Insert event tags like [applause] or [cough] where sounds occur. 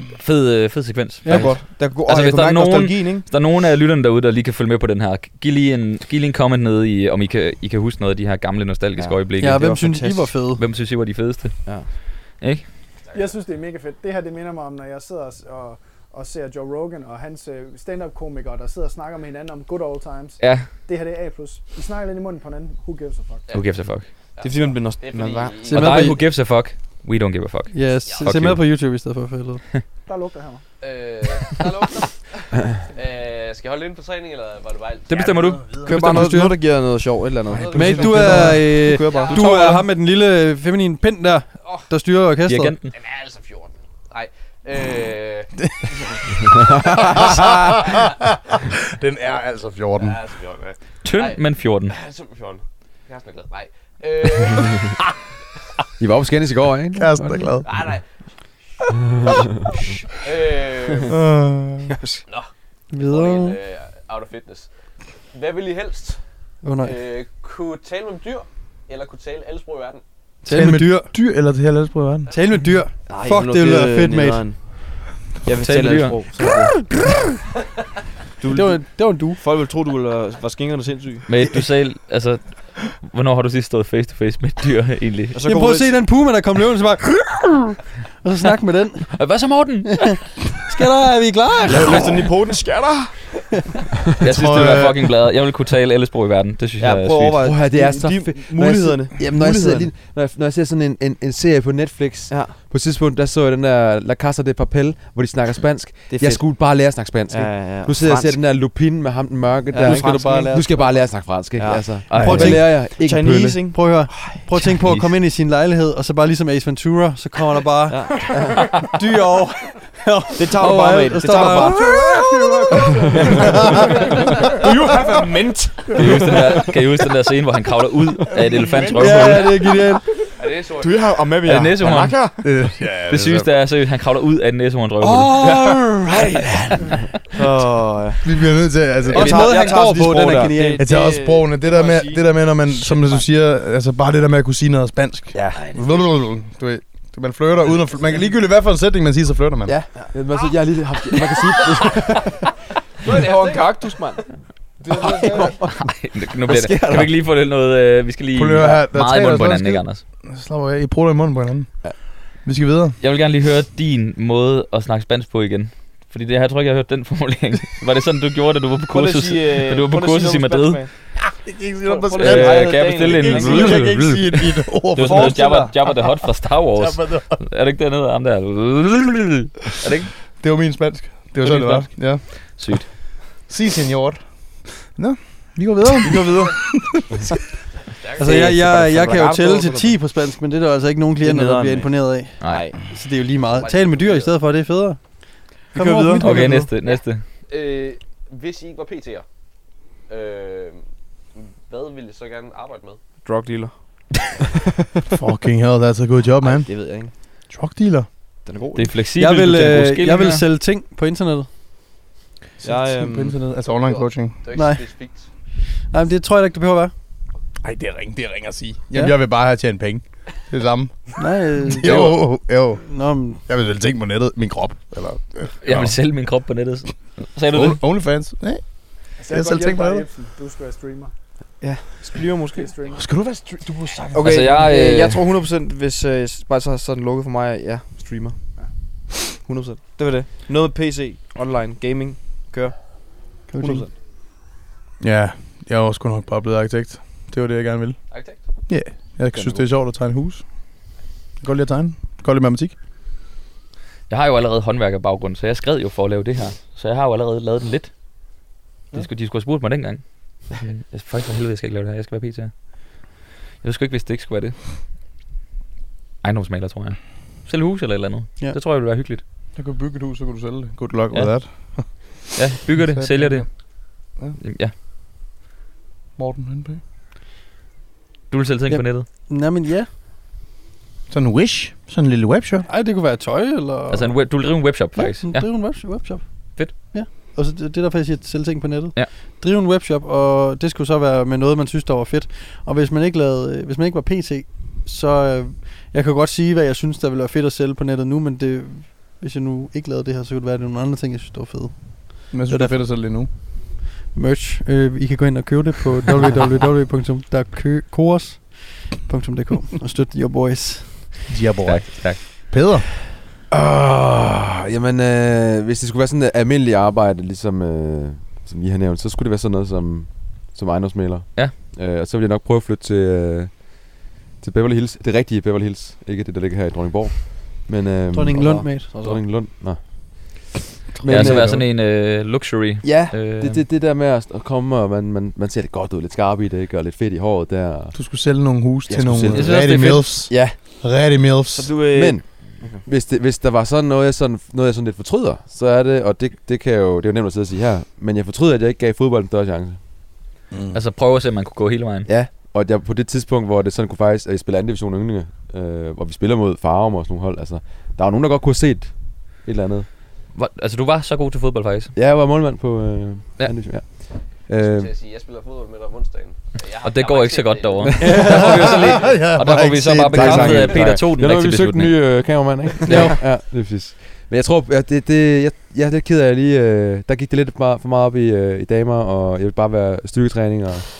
Fed, øh, fed sekvens. Ja, godt. Der kunne, altså, Altså, hvis jeg kunne der er mærke nogen- nostalgien, ikke? Hvis der er nogen af lytterne derude, der lige kan følge med på den her, giv lige en, giv lige en comment nede i, om I kan, I kan huske noget af de her gamle nostalgiske Ja. ja. øjeblikke. Ja, Ja. det var hvem synes, I var fantastisk. fede? Hvem synes I var de fedeste? Jeg synes, det er mega fedt. Det her, det minder mig om, når jeg sidder og, og, og ser Joe Rogan og hans øh, stand-up-komikere, der sidder og snakker med hinanden om good old times. Ja, Det her, det er A+. De snakker lidt i munden på hinanden. Who gives a fuck? who gives a fuck? Det er fordi, man bliver Det er nostalgisk. Man fordi... var... Se Og med på, dig, who I- gives a fuck? We don't give a fuck. Ja, se, Fuck se you. med på YouTube i stedet for for helvede. Der lugter her. Øh, der lugter. [laughs] øh, skal jeg holde ind på træning, eller var det bare alt? Det bestemmer du. Kør bare noget, noget, der giver noget sjov, et eller andet. Men du er, øh, kører bare. du er ham med den lille øh, feminine pind der, Åh. der styrer orkestret. Dirigenten. Den er altså 14. Nej. [laughs] Øh, Den er altså 14. den Ja. er altså 14. ja. Tynd, Nej. men 14. Den er altså 14. Jeg er sådan glad. Nej. Øh, I var på Skændis i går, ikke? Jeg er sådan glad. nej, nej. øh, Videre. øh, out of fitness. Hvad vil I helst? Åh oh, nej. Øh, kunne tale om dyr, eller kunne tale alle sprog i verden? Tal med dyr. Dyr eller det her landsbrug i verden? Tal med dyr. Fuck, det lyder fedt, mate. Jeg vil Tal tale dyr. et sprog. så er det- Du, Det var, en- det var en due. Folk ville tro, du ville, øh, var skængerne sindssyg. Men du sagde, altså, hvornår har du sidst stået face to face med et dyr egentlig? Og Så Jamen prøv at se den puma, der kom løvende, så bare... og så snak med den. Altså- Hvad så Morten? Skal der, er vi klar? Lav løs den i poten, skatter! Jeg synes, tror, det ville være øh, fucking blad. Jeg ville kunne tale alle sprog i verden. Det synes Ja, jeg prøv er at sygt. overveje. Prøv at høre, det er de- så de- fedt. Mulighederne. Jamen, når jeg, sidder lige, Mulighederne. når, jeg, når jeg ser sådan en, en, en serie på Netflix, Ja, på et tidspunkt, der så jeg den der La Casa de Papel, hvor de snakker spansk. det er fedt. Jeg skulle bare lære at snakke spansk, ja, ikke? ja, ja. Nu sidder jeg og ser Fransk. den der Lupin med ham den mørke Ja, der, nu ikke? skal du bare lære- Nu skal jeg bare lære at snakke fransk, ikke? Ja. Altså, Ej, Prøv at hvad tænke- lærer jeg? Ikke en Chinese, pølle. ikke? Prøv at høre. Prøv at tænke på at komme ind i sin lejlighed, og så bare ligesom Ace Ventura, så kommer der bare Ja. [laughs] dyr over. Det tager du bare med. Overalt, og Det så tager du er bare. der Do you have a mint? Kan I, huske den der, kan I huske den der scene, hvor han kravler ud af et elefants røvhul? Ja, ja, det er genialt. Er det sort? Do you have a maybe? Er det næsehorn? ja, Det sygeste er seriøst, han kravler ud af et næsehorns røvhul. Alright. Åh, ja. Vi bliver nødt til, altså... Også tager- måden, jeg han tager går også de på, den sprog er der. genial. Jeg tager også sprogene. Det der må med, jeg sige. det der med når man, som du siger, altså bare det der med at kunne sige noget spansk. Ja. Du ved, man flirter uden at... fl- Man kan ligegyldigt hvad for en sætning, man siger, så flirter man. Ja, men altså, jeg har lige haft... Man kan sige... Det var en kaktus, mand. Nu bliver det. Kan vi ikke lige få lidt noget... Øh, vi skal lige Prøv lige at høre her. Der er meget tre, i der munden står på hinanden, og ikke Anders? Slap af. I prutter i munden på hinanden. Vi skal videre. Jeg vil gerne lige høre din måde at snakke spansk på igen. Fordi det, jeg tror ikke, jeg har hørt den formulering. Var det sådan, du gjorde, da du var på Prøv lige at kursus? sige, øh, da du var prøv på lige at kursus i sige noget Madrid? spansk, noget på mand. Prøv- prøv lige at sige noget Øh, spansk. kan jeg bestille en... Daniel. Jeg kan ikke sige et, et ord. Det var sådan noget Jabba, Jabba the Hutt fra Star Wars. Er det ikke dernede, ham der? Er det ikke? Det var min spansk. Det var Det er sådan, det din var. Ja. Sygt. Si, senor. Nå, vi går videre. Vi går videre. Altså, jeg, jeg, jeg kan jo tælle til 10 på spansk, men det er der altså ikke nogen klienter, der nederen, bliver mand. imponeret af. Nej. Så det er jo lige meget. Tal med dyr i stedet for, det er federe. Vi kører videre. Okay, næste. næste. Øh, hvis I ikke var PT'er, øh, hvad ville I så gerne arbejde med? Drug dealer. [laughs] Fucking hell, that's a good job, man. Det ved jeg ikke. Drug dealer. Den er god. Det er fleksibelt. Jeg vil, du kan bruge øh, jeg vil skillinger. sælge ting på internettet. Jeg, Ting på øhm, internet. Altså online coaching. Det er ikke Nej. Nej. specifikt. Nej, men det tror jeg da ikke, det behøver [laughs] at være. Nej, det er ring, det er ring at sige. Ja. Jamen, jeg vil bare have tjent penge. Det er det samme. Nej, øh, [laughs] Jo, jo, jo. Nå, men, Jeg vil vel tænke på nettet, min krop. Eller, øh, Jeg vil sælge min krop på nettet. Sagde du Only- det? Onlyfans. Nej. Altså, Jeg jeg, selv jeg selv tænkt tænkt på det. Du skal være streamer. Spliver måske. Du er streamer. Skal du være stri- Du kunne sagt... Okay, Altså, altså, jeg, jeg, øh, øh, jeg tror 100% hvis øh, s- bare så sådan lukket for mig, at jeg streamer. 100%. Det var det. Noget PC, online, gaming, kører. 100%. Ja, jeg er også kun nok bare blevet arkitekt. Det var det, jeg gerne ville. Arkitekt? Jeg er synes, god. det er sjovt at tegne hus. Jeg kan godt lide at tegne. Jeg kan godt lide matematik. Jeg har jo allerede håndværkerbaggrund, så jeg skred jo for at lave det her. Så jeg har jo allerede lavet den lidt. De skulle, de skulle have spurgt mig dengang. Jeg er faktisk for helvede, jeg skal ikke lave det her. Jeg skal være PT. Jeg ved sgu ikke, hvis det ikke skulle være det. Ejendomsmaler, tror jeg. Sælge hus eller et eller andet. Ja. Ja. Det tror jeg ville være hyggeligt. Jeg kunne bygge et hus, så kunne du sælge det. Good luck Ja. with that. Ja, bygger Så det, jeg sælger det. tænker- Jamen, Ja. Morten Henpe. Du vil sælge ting Ja. på nettet. nej, men ja. Sådan en wish. Sådan en lille webshop. Ej, det kunne være tøj, eller... Altså, en web, du vil drive en webshop, Ja, faktisk. ja. Ja. drive en webshop. webshop. Fedt. Ja. Og så det, det er derfor, jeg siger, sælge ting på nettet. Ja. Drive en webshop, og det skulle så være med noget, man synes, der var fedt. Og hvis man ikke, lavede, øh, hvis man ikke var PT, så... øh, Jeg kan godt sige, hvad jeg synes, der ville være fedt at sælge på nettet nu, men det, hvis jeg nu ikke lavede det her, så kunne det være, at det er nogle andre ting, jeg synes, der var fede. Men jeg synes, Det det er er fedt at sælge det nu. Merch. Øh, I kan gå ind og købe det [laughs] på www.kores.dk og støtte your boys. Ja, boy. Stærkt, stærkt. Peder. Åh, jamen, øh, hvis det skulle være sådan et almindeligt arbejde, ligesom øh, som I har nævnt, så skulle det være sådan noget som, som ejendomsmaler. Ja. Øh, og så ville jeg nok prøve at flytte til, øh, til Beverly Hills. Det rigtige Beverly Hills. Ikke det, der ligger her i Dronningborg. Men, Øhm, øh, Dronning Lund, mate. Dronning Lund. Nå. Men, ja, så øh, være sådan en øh, luxury. Ja, Øh, det, det, det der med at at komme, og man, man, man ser det godt ud, lidt skarp i det, ikke? og lidt fedt i håret der. og- Du skulle sælge nogle hus Jeg til nogle skulle sælge- Jeg synes også, rigtig det er fedt. milfs. Ja. Rigtig milfs. Så du, øh, Men hvis, det, hvis der var sådan noget, jeg sådan, noget, jeg sådan lidt fortryder, så er det, og det, det, kan jo, det er jo nemt at sidde og sige her, men jeg fortryder, at jeg ikke gav fodbold en større chance. Altså, prøve at se, om man kunne gå hele vejen. Og at jeg på det tidspunkt, hvor det sådan kunne faktisk, at jeg spiller anden division af yndlinge, øh, hvor vi spiller mod Farum og sådan nogle hold, altså, der var nogen, der godt kunne have set et eller andet. Hvor, altså, du var så god til fodbold, faktisk. Ja, jeg var målmand på øh, anden division, ja. Øh. Øh, Til at sige, jeg spiller fodbold med dig om onsdagen. Jeg har- Og jeg det har går bare ikke så set godt det. [laughs] derovre. der får vi jo så lige... ja, Og der får vi så bare tak, bekræftet, tak. at Peter tog den det var, rigtige vi søgte en beslutning. ny øh, kameramand, ikke? Jo. ja, det er præcis. Men jeg tror, jeg, det, det, jeg, jeg er lidt ked af, at jeg lige, øh, der gik det lidt meget, for meget op i, øh, i damer, og jeg vil bare være styrketræning. Og...